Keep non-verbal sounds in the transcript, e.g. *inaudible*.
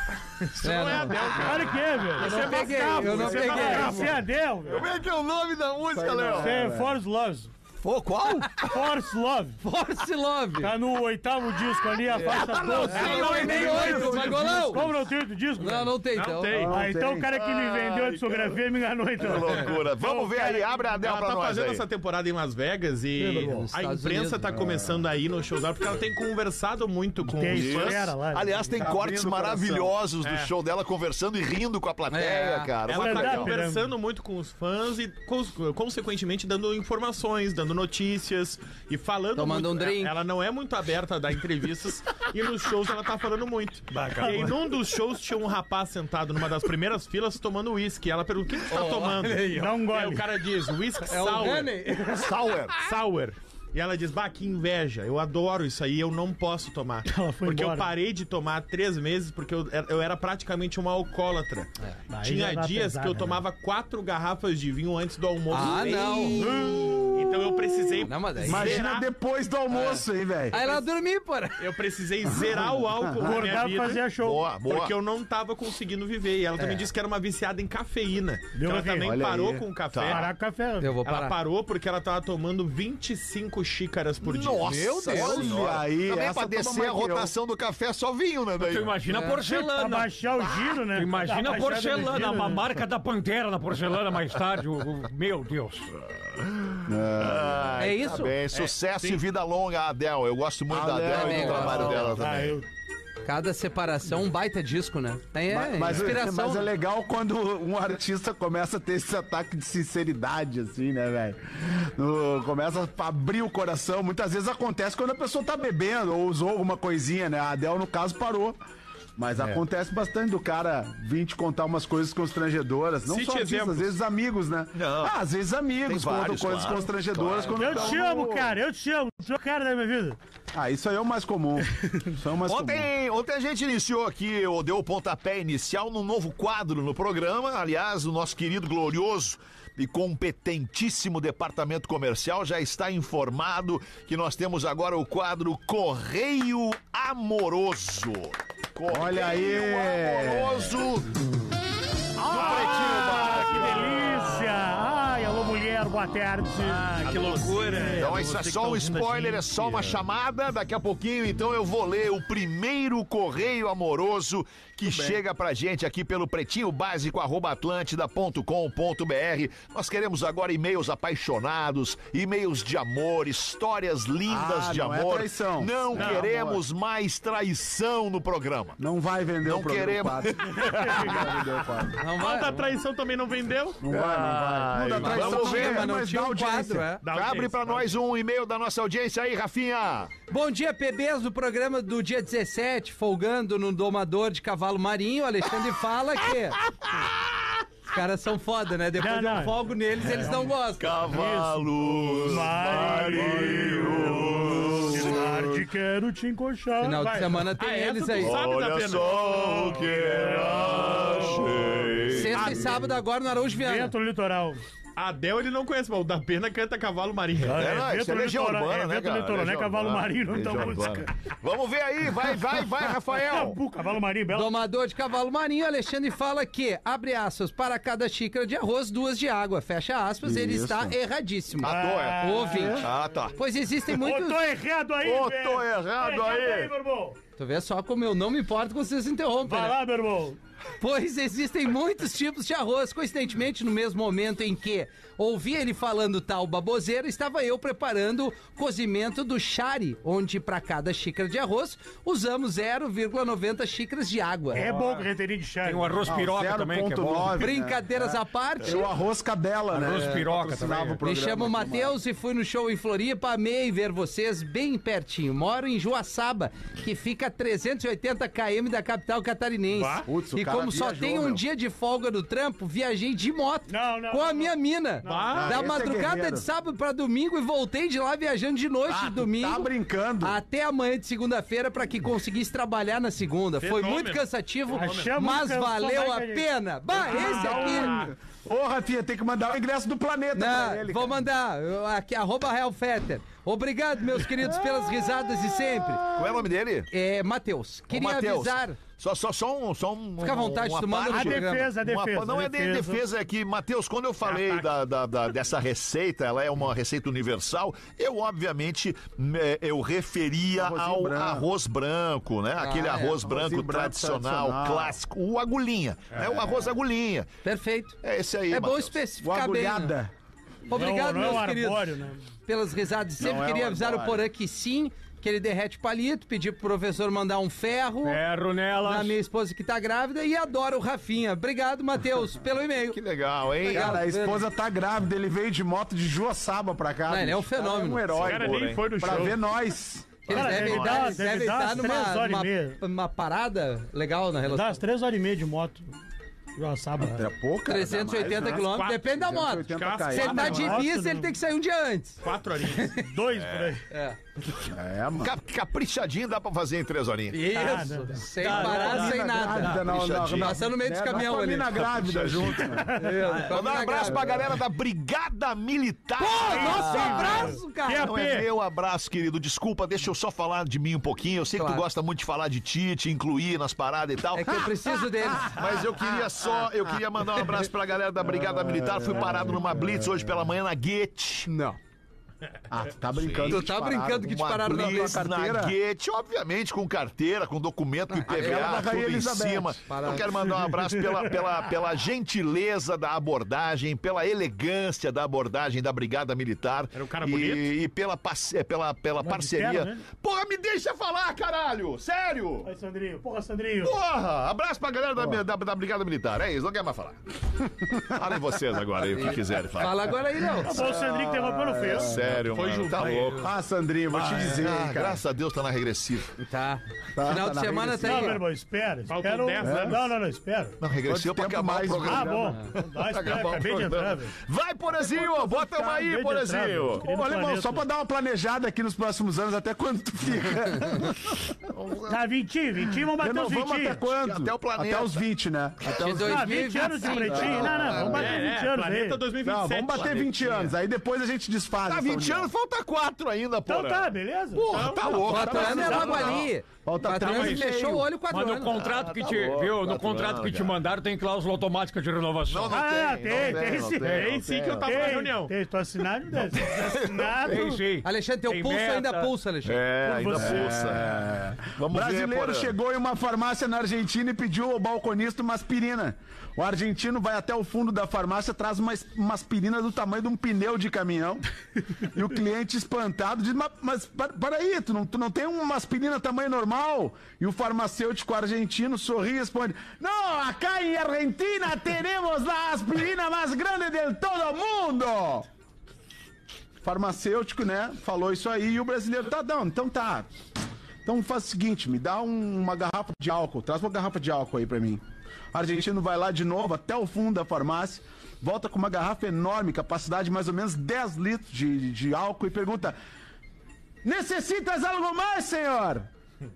não é Claro que é, velho. Isso não é peguei, macabro. eu não Isso é peguei. macabro. Isso é Adele, velho. Como é que é o nome da música, Isso Léo? é Force Love. Pô, qual? Force Love. Force Love. Tá no oitavo disco ali, a faixa 12. não é nem oito, mas golão. Como não tem outro disco? Não, não tem, então. Ah, então o cara que me vendeu a discografia me enganou, então. Que loucura. Vamos ver aí. Abre a Adele Ela pra tá nós fazendo aí. essa temporada em Las Vegas e Lembra, a Estados imprensa Unidos, tá começando aí no showzão porque ela tem conversado muito com Tem os fãs. espera lá. Aliás, tem Tá cortes abrindo o coração. maravilhosos do show dela conversando e rindo com a plateia, É. cara. Ela Muito tá Stand-up, legal. conversando muito com os fãs e, cons- consequentemente, dando informações, dando notícias e falando Tomando muito. um drink. Ela não é muito aberta a dar entrevistas e nos shows ela tá falando muito. e aí, num dos shows tinha um rapaz sentado numa das primeiras filas tomando uísque. Ela pergunta, o que você tá tomando? Dá um E aí o gole. cara diz, uísque É o sour. Honey. Sauer. Ah. Sour. E ela diz, bah, que inveja, eu adoro isso aí, eu não posso tomar. *laughs* Ela foi porque eu embora. parei de tomar há três meses, porque eu, era- eu era praticamente uma alcoólatra. Tinha Aí É, já dá dias pesada, que eu né? tomava quatro garrafas de vinho antes do almoço. Ah, não. Então eu precisei Não, mas daí- Imagina né? zerar, depois É. do almoço, hein, velho? Aí ela dormiu, porra. eu precisei zerar o álcool na minha Acordava e vida. fazia show. Boa, boa. Porque eu não tava conseguindo viver. E ela É. também disse que era uma viciada em cafeína. Que Viu, ela Rafinha? também Olha parou aí. com o café. Parar com o café. Eu vou Ela parar. parou porque ela tava tomando 25 xícaras por dia. Nossa, Meu Deus. Senhora. Olha aí, Também essa pra toma descer a mais que eu. rotação do café, só vinho, né? Daí? Tu imagina a Pra porcelana. baixar o giro, né? Tu imagina a Pra baixar o porcelana, giro, uma né? marca da Pantera na porcelana mais tarde. o- o- meu Deus. Ah, Tá É isso? bem, sucesso e vida longa, Adele. Eu gosto muito da Adele, Adele e do eu trabalho gosto. dela Ah, também. eu... Cada separação, um baita disco, né? Tem é, Mas, inspiração. mas é né? legal quando um artista começa a ter esse ataque de sinceridade, assim, né, velho? No- Começa a abrir o coração. Muitas vezes acontece quando a pessoa tá bebendo ou usou alguma coisinha, né? A Adele, no caso, parou. É. Mas acontece bastante do cara vir te contar umas coisas constrangedoras. Não Cite só artistas, exemplos. às vezes amigos, né? Não. Ah, às vezes amigos Tem contam vários, coisas claro, constrangedoras. Quando eu tão te no- amo, cara. Eu te amo. Tu é o cara da minha vida. Ah, isso aí é o mais comum. Isso aí é o mais comum. Ontem, ontem a gente iniciou aqui, ou deu o pontapé inicial num novo quadro no programa. Aliás, o nosso querido, glorioso e competentíssimo departamento comercial já está informado que nós temos agora o quadro Correio Amoroso. Correio Olha aí. Ah! Amoroso do Pretinho Básico. Delícia. Ai, alô, mulher. Boa tarde. Ah, que loucura. Então isso é tá só um spoiler, é só uma chamada. Daqui a pouquinho, então, eu vou ler o primeiro correio amoroso que chega pra gente aqui pelo pretinho básico atlântida.com.br. Nós queremos agora e-mails apaixonados, e-mails de amor, histórias lindas Ah, de não é amor. traição. Não, Não, queremos mais traição no programa. Não vai vender Não o programa queremos. quadro. Não vai vender o quadro. Não Qual da vai. traição também não vendeu? Não vai, não vai. Não dá Vamos traição, ver, não, mas não mas tinha dá um audiência. quadro, é. Da Abre audiência, pra da nós um e-mail da nossa audiência aí, Rafinha. Bom dia, PBs do programa do dia 17, folgando no domador de cavalo marinho. Alexandre fala que. Os caras são foda, né? Depois Não, não. É, eu folgo neles, eles não gostam. Cavalos Marinho. Tarde, quero te encoxar. Final Vai. de semana tem Ah, essa eles tu aí. sabe da pena. só o que eu achei. Sexta e sábado agora no Araújo Viana. um Vento no litoral. Adel ele não conhece, mas o da pena canta cavalo marinho. É, não, isso é no legião litoral, urbana, é né, vento cara? no litoral, não é Legião cavalo urbana, marinho, não tá legião música. urbana. Vamos ver aí, vai, vai, vai, Rafael. Tabu, cavalo marinho, belo. Domador de cavalo marinho, Alexandre fala que, abre aspas, para cada xícara de arroz, duas de água. Fecha aspas, ele Isso. está erradíssimo. Ah, tô, é. Ouvinte. *laughs* Ah, tá. Pois existem Ô, muitos. tô errado aí, Ô, velho. tô errado aí. meu irmão. Tu vê só como eu não me importo que vocês interrompem. Vai né? lá, meu irmão. Pois existem muitos tipos de arroz. Coincidentemente, no mesmo momento em que ouvi ele falando tal baboseira, estava eu preparando o cozimento do chari, onde para cada xícara de arroz usamos 0,90 xícaras de água. É bom que reteirinho de chá. Tem o arroz piroca também, que é bom. 0.9. Brincadeiras à parte. Tem o arroz cadela, né? Arroz piroca Patrocinava também, o é. Me programa. chamo Matheus e fui no show em Floripa, amei ver vocês bem pertinho. Moro em Joaçaba, que fica a 380 km da capital catarinense. Putz, o e cara como só viajou, tem um meu. dia de folga do trampo, viajei de moto Não, não, com a não. minha mina. não, da esse é madrugada guerreiro. de sábado pra domingo e voltei de lá viajando de noite de domingo. Tá brincando. Até amanhã de segunda-feira pra que conseguisse trabalhar na segunda. Foi Fenômeno. muito cansativo, Achamos mas que eu sou valeu mais a que a gente. pena. Bah, esse aqui. Ô, Rafinha, tem que mandar o ingresso do planeta Não, pra ele. vou cara. mandar. Eu- Aqui, arroba Real Fetter. Obrigado, meus queridos, pelas risadas de sempre. Qual é o nome dele? É, Matheus, Ô, queria Matheus, avisar. Só, só, só um. Só um Fica à vontade, uma tu manda no parte. A defesa, a Uma- defesa. não a é nem defesa, é que, Matheus, quando eu falei da, da- da- dessa receita, ela é uma receita universal, eu, obviamente, né, eu referia Arrozinho ao branco. Ah, arroz branco, né? Aquele é. arroz branco branco tradicional, tradicional. clássico, o agulhinha, né? O arroz agulhinha. Perfeito. É esse aí, É bom Matheus. O especificar bem. né? agulhada. Obrigado, não, não meus é um queridos, arbóreo, né? pelas risadas de sempre. Não é queria um avisar o arbóreo. Porã que sim, que ele derrete palito, pedir pro professor mandar um ferro. Ferro Na nela. minha esposa que tá grávida e adoro o Rafinha. Obrigado, Matheus, pelo e-mail. Que legal, hein? Legal. Cara, a esposa tá grávida, ele veio de moto de Joaçaba pra cá. Não, ele é um bicho. Cara, fenômeno. É um herói, cara pô, nem hein? foi no Pra show. ver nós. Eles Cara, devem deve estar, dar- eles deve devem dar estar umas numa três horas e uma- meia. uma parada legal na relação. Dá umas três horas e meia de moto. Joaçaba. Era pouco, cara, dá mais, 380 né? quilômetros, Quatro, depende da moto. 380 Carro- km. Se ele tá Ah, de não. bis, ele tem que sair um dia antes. Quatro horinhas. Dois por aí. É, mano. Cap- Caprichadinho dá pra fazer em três horinhas. Isso. né? sem parar, sem nada. Grávida, não, não, Bichadinho. não. Passando no meio dos É, nós caminhão com a ali. mina grávida junto. Isso, Mandar um abraço pra galera da Brigada Militar. Pô, nosso um né? abraço, cara. Não é meu abraço, querido. Desculpa, deixa eu só falar de mim um pouquinho. Eu sei que Claro. tu gosta muito de falar de ti, te incluir nas paradas e tal. É que eu preciso deles. Mas eu queria só, eu queria mandar um abraço pra galera da Brigada Militar. Fui parado numa blitz hoje pela manhã na Guete. Não. Ah, tu tá brincando. Tu que te tá pararam. brincando que te Uma pararam na blitz blitz. tua na carteira? Guete, obviamente com carteira, com documento, com aquela IPVA, da Rainha tudo em Elizabeth. cima. Eu quero mandar um abraço pela, pela, pela gentileza da abordagem, pela elegância da abordagem da Brigada Militar. Era um cara e, bonito? E pela, parce- pela, pela parceria. terno, né? Porra, me deixa falar, caralho! Sério! Vai, Sandrinho. Porra, Sandrinho. Porra! Abraço pra galera da, da, da Brigada Militar. É isso, não quer mais falar. Falem vocês agora aí o que quiserem falar. Fala agora aí, não. Só o Sandrinho que interrompeu no É feio. sério, Foi mano. Tá Gilberto. louco. Ah, Sandrinho, vou te dizer, Ah, hein, cara. graças a Deus tá na regressiva. Tá. Tá, Final tá de na semana tá Não, meu aí. irmão, espera. Faltam espera um- dez anos. Não, não, não, espera. Não, regressiva pra Quanto tempo acabar mais o programa. Ah, bom. Pra Dá, espera, acabar o acabei de programa. entrar, velho. Vai, Porazinho! Bota uma aí, Acabei de entrar, Porazinho! velho. Ô, alemão, só pra dar uma planejada aqui nos próximos anos, até quando tu fica? Tá, 20, 20, vamos bater os Renovamos 20. até quando? Até o planeta. Até os 20, né? Até De os... Ah, 20 anos de 2025. pretinho. Não, não, vamos É, bater 20 é, anos planeta aí. 2027. Não, vamos bater 20 anos, aí depois a gente desfaz. Tá essa 20 20 anos, falta 4 ainda, pô. Então tá, beleza? Porra, tá louco. Quatro anos é logo ali. Falta Quatro três anos e meio. fechou o olho, quatro Mas no anos. Ah, contrato tá que te. viu? No contrato que te mandaram tem cláusula automática de renovação. Ah, tem, não tem, tem não tem, sim. não Tem sim que eu tava na reunião. Tem, tô assinado, né? assinado. Tem sim. Alexandre, teu Tem pulso meta. ainda pulsa, Alexandre. É, ainda você. pulsa. Vamos ver, Brasileiro Porã. chegou em uma farmácia na Argentina e pediu ao balconista uma aspirina. O argentino vai até o fundo da farmácia, traz uma, es- uma aspirina do tamanho de um pneu de caminhão. e o cliente, espantado, diz: Mas, mas pa- peraí, tu não, tu não tem uma aspirina tamanho normal? E o farmacêutico argentino sorri e responde: Não, acá em Argentina teremos a aspirina mais grande del todo mundo! Farmacêutico, né? Falou isso aí e o brasileiro tá dando, então tá. Então faz o seguinte, me dá um- uma garrafa de álcool, traz uma garrafa de álcool aí pra mim. O argentino vai lá de novo até o fundo da farmácia, volta com uma garrafa enorme, capacidade de mais ou menos 10 litros de, de- de álcool e pergunta: Necessitas algo mais, senhor?